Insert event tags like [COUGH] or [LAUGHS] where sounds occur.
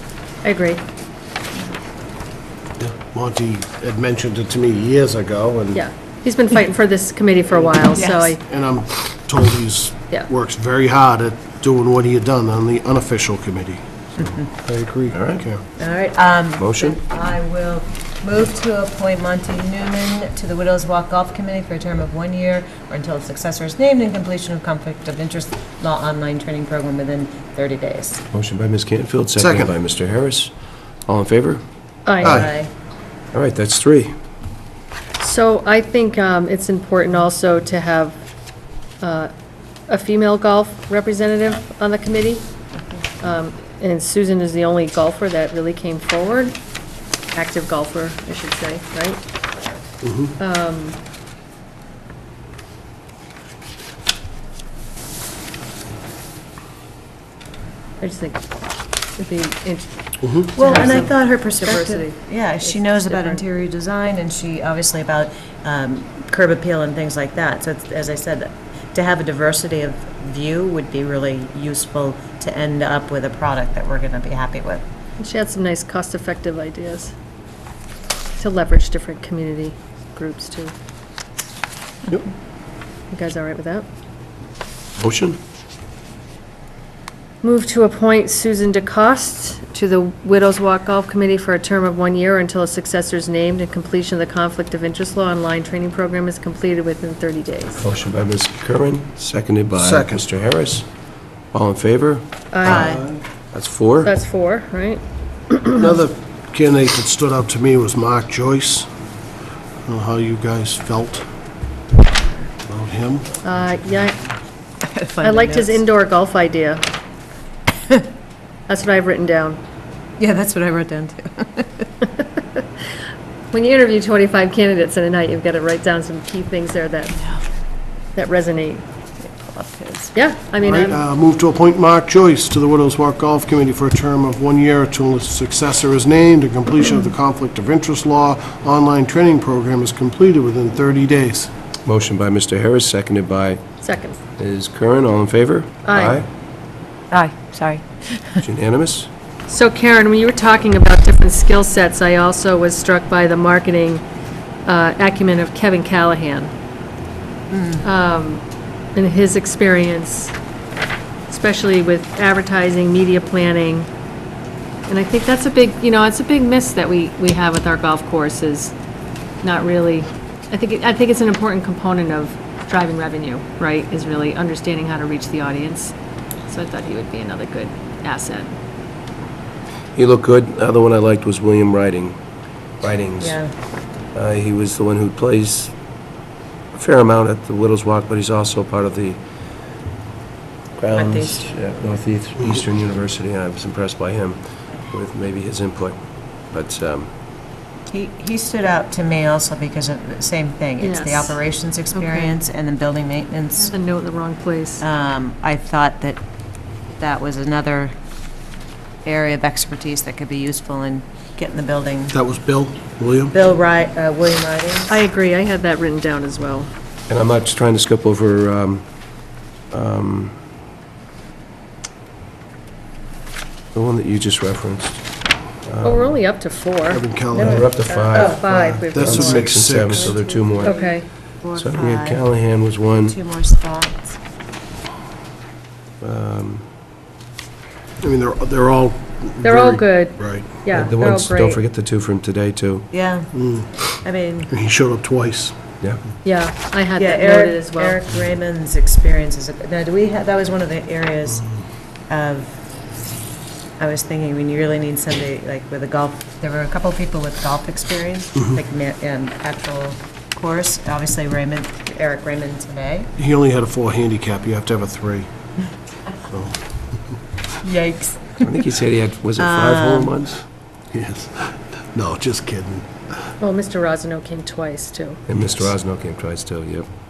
I agree. Monty had mentioned it to me years ago, and... Yeah. He's been fighting for this committee for a while, so I, Yes. And I'm told he's, Yeah. works very hard at doing what he had done on the unofficial committee. [LAUGHS] So, I agree. All right. All right, um, Motion? I will move to appoint Monty Newman to the Widows Walk Golf Committee for a term of one year or until a successor is named and completion of conflict of interest law online training program within 30 days. Motion by Ms. Cantfield, Second. seconded by Mr. Harris. All in favor? I, Aye. All right, that's three. so I think um, it's important also to have uh, a female golf representative on the committee. Um, And Susan is the only golfer that really came forward, active golfer, I should say, right? Um, I just think it'd be interesting. Well, and I thought her perspective, Diversity. yeah, she knows about different. interior design and she obviously about um, curb appeal and things like that. So it's- as I said, to have a diversity of view would be really useful to end up with a product that we're going to be happy with. She had some nice cost-effective ideas to leverage different community groups, too. Yep. You guys all right with that? Motion? Move to appoint Susan DeCoste to the Widows Walk Golf Committee for a term of one year until a successor is named and completion of the Conflict of Interest Law online training program is completed within 30 days. Motion by Ms. Curran, seconded by Second. Mr. Harris. All in favor? Aye. That's four. That's four, right? Another candidate that stood out to me was Mark Joyce. I don't know how you guys felt about him. Uh, Yeah, I liked his indoor golf idea. That's what I've written down. Yeah, that's what I wrote down too. When you interview 25 candidates in a night, you've got to write down some key things there that, that resonate. Yeah, I mean, um, Right, I'm- uh, move to appoint Mark Joyce to the Widows Walk Golf Committee for a term of one year until his successor is named and completion of the Conflict of Interest Law online training program is completed within 30 days. Motion by Mr. Harris, seconded by second. Ms. Curran. All in favor? Aye. Aye, sorry. It's Unanimous? So Karen, when you were talking about different skill sets, I also was struck by the marketing uh, acumen of Kevin Callahan. Um, And his experience, especially with advertising, media planning. And I think that's a big, you know, it's a big miss that we, we have with our golf course is not really, I think, it- I think it's an important component of driving revenue, right? Is really understanding how to reach the audience. So I thought he would be another good asset. He looked good. The other one I liked was William Riding, Ridings. Yeah, Uh, He was the one who plays a fair amount at the Widows Walk, but he's also part of the grounds Northeast. at Northeastern University, and I was impressed by him with maybe his input. But, um, he, he stood out to me also because of the same thing. It's the Yes. operations experience and the building maintenance. A note in the wrong place. Um, I thought that that was another area of expertise that could be useful in getting the building. That was Bill, William? Bill Wright, uh, William Riding. I agree, I had that written down as well. and I'm not just trying to skip over, um, um, the one that you just referenced. Oh, we're only up to four. Kevin Uh, Callahan. We're up to Oh, five. five. We've That's got what more. makes and seven, six. So there are two more. Okay, Four, So we had five, Callahan was one. two more spots. I mean, they're, they're all... they're all very- good, Right. yeah, Uh, The they're all ones, don't great. forget the two from today, too. Yeah, I mean, And he showed up twice. Yeah. Yeah, I had yeah, that Eric, noted as well. Eric Raymond's experience is, a- now, do we have, that was one of the areas of, I was thinking, when you really need somebody, like, with a golf, there were a couple of people with golf experience, like, ma- um, actual course, obviously Raymond, Eric Raymond today. He only had a four handicap, you have to have a three. So, Yikes. I think he said he had, was it five home runs? yes. No, just kidding. Well, Mr. oh, Rosano came twice, too. And Mr. Osno came twice, too, yep.